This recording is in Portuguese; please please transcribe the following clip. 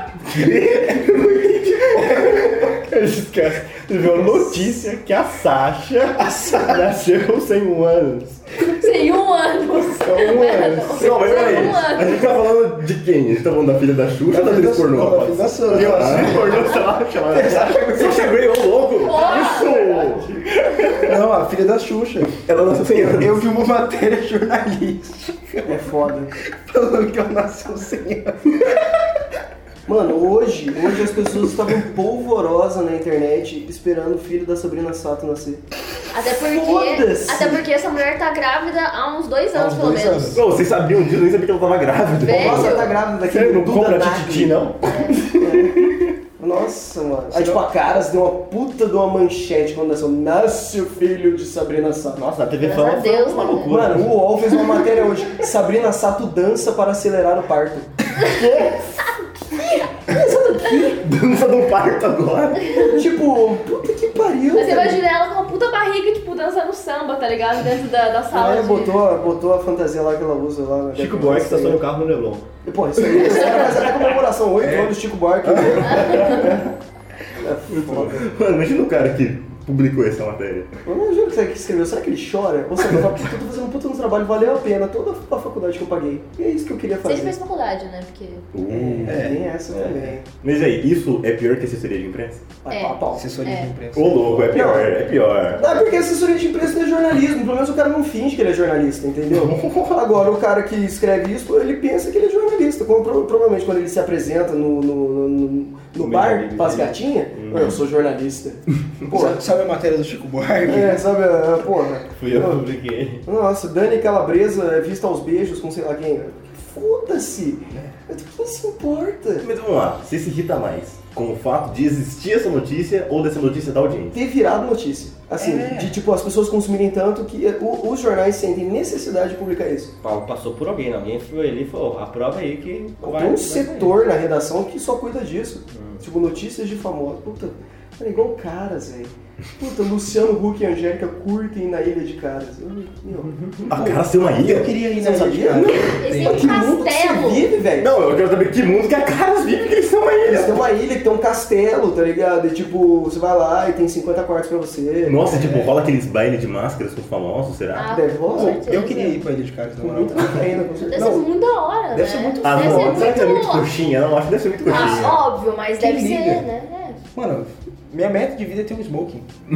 Esquece. Teve uma notícia que a Sasha nasceu sem um anos. Sem um ano. Então, um ano. Não, mas Sem peraí. um ano. A gente tá falando de quem? A gente tá falando da filha da Xuxa ou da atriz pornô? Não, rapaz? da Sasha. Eu acho que pornô, sei lá, chamada. Sasha Grey, ô louco! Porra! Isso! Não, a filha da Xuxa. Ela nasceu sem Eu, anos. eu vi uma matéria jornalística É foda. falando que ela nasceu sem anos. Mano, hoje, hoje as pessoas estavam polvorosas na internet esperando o filho da Sabrina Sato nascer. Até porque, Foda-se. até porque essa mulher tá grávida há uns dois Há anos, uns pelo dois menos. anos. Não, vocês sabiam disso, eu nem sabia que ela tava grávida. Velho. Nossa, ela tá grávida Você daquele não Duda compra Nagli. tititi, né? não? Nossa, mano. Aí, tipo, a Caras deu uma puta de uma manchete quando nasceu. Nasce o filho de Sabrina Sato. Nossa, a TV Graças "Ah, Fama a foi Deus, uma né? loucura. Mano, o UOL fez uma matéria hoje. Sabrina Sato dança para acelerar o parto. Dança do Tá parto agora. tipo, puta que pariu. Mas você velho. imagina ela com uma puta barriga, tipo, dançando samba, tá ligado? Dentro da, da sala. Ela de- botou, a- botou a fantasia lá que ela usa lá. na Chico década Buarque tá de estaciona o 60. carro no Leblon. E, Pô, isso aí, é isso aí mas era comemoração. Oito anos, Chico É. Buarque. É foda. Mano, imagina o cara que publicou essa matéria. Eu não juro que você que escreveu. Será que ele chora? Ou será que ele fala, "Puta, eu tô fazendo um puta no trabalho, valeu a pena toda a faculdade que eu paguei. E é isso que eu queria Você já fazer. fez faculdade, né? Porque. Uh. É, tem essa também. Mas aí, isso é pior que assessoria de imprensa? Vai É. pra pau. Assessoria de imprensa. Ô louco, é pior, é pior. Ah, porque assessoria de imprensa não é jornalismo. Pelo menos o cara não finge que ele é jornalista, entendeu? Agora, o cara que escreve isso, ele pensa que ele é jornalista. Como pro- provavelmente quando ele se apresenta no, no, no- no- no No meio bar, dele, faz né? gatinha, "Ah, eu sou jornalista. Porra. Sabe, sabe a matéria do Chico Buarque? É, sabe, ah, porra. Fui eu que publiquei. Nossa, Dani Calabresa é vista aos beijos com sei lá quem. Foda-se! Mas Quem se importa? Mas vamos lá, você se irrita mais com o fato de existir essa notícia ou dessa notícia da audiência? ter virado notícia. Assim, É. de tipo, as pessoas consumirem tanto que o- os jornais sentem necessidade de publicar isso. Paulo passou por alguém, né? alguém foi ali e falou, aprova aí que Tem um setor na redação que só cuida disso. Tipo, notícias de famosos. Puta, era igual caras, velho. Puta, Luciano Huck e Angélica curtem na ilha de caras. Eu, meu, A cara ser uma Eu ilha? queria ir na Você não Ilha de sabia? Caras. Eles Tem. têm um que mundo que você castelo. vive, velho? Não, eu quero saber que mundo que a Caras vive que eles são uma Eles têm ilha. uma ilha que tem um castelo, tá ligado? E tipo, você vai lá e tem 50 quartos pra você. Nossa, tipo, rola aqueles baile de máscaras com os famosos, será? Ah, Deve rolar. com certeza. Eu queria ir pra Ilha de Caras, na Com Uhum. moral. muita cocaína, com Deve certeza. ser Não, muito da hora, né? Deve ser muito Ah, Deve não, será que ser é muito. muito coxinha? Não, acho que deve ser muito é. coxinha. Ah, óbvio, mas Quem deve liga? ser, né? É. Mano, minha meta de vida é ter um smoking.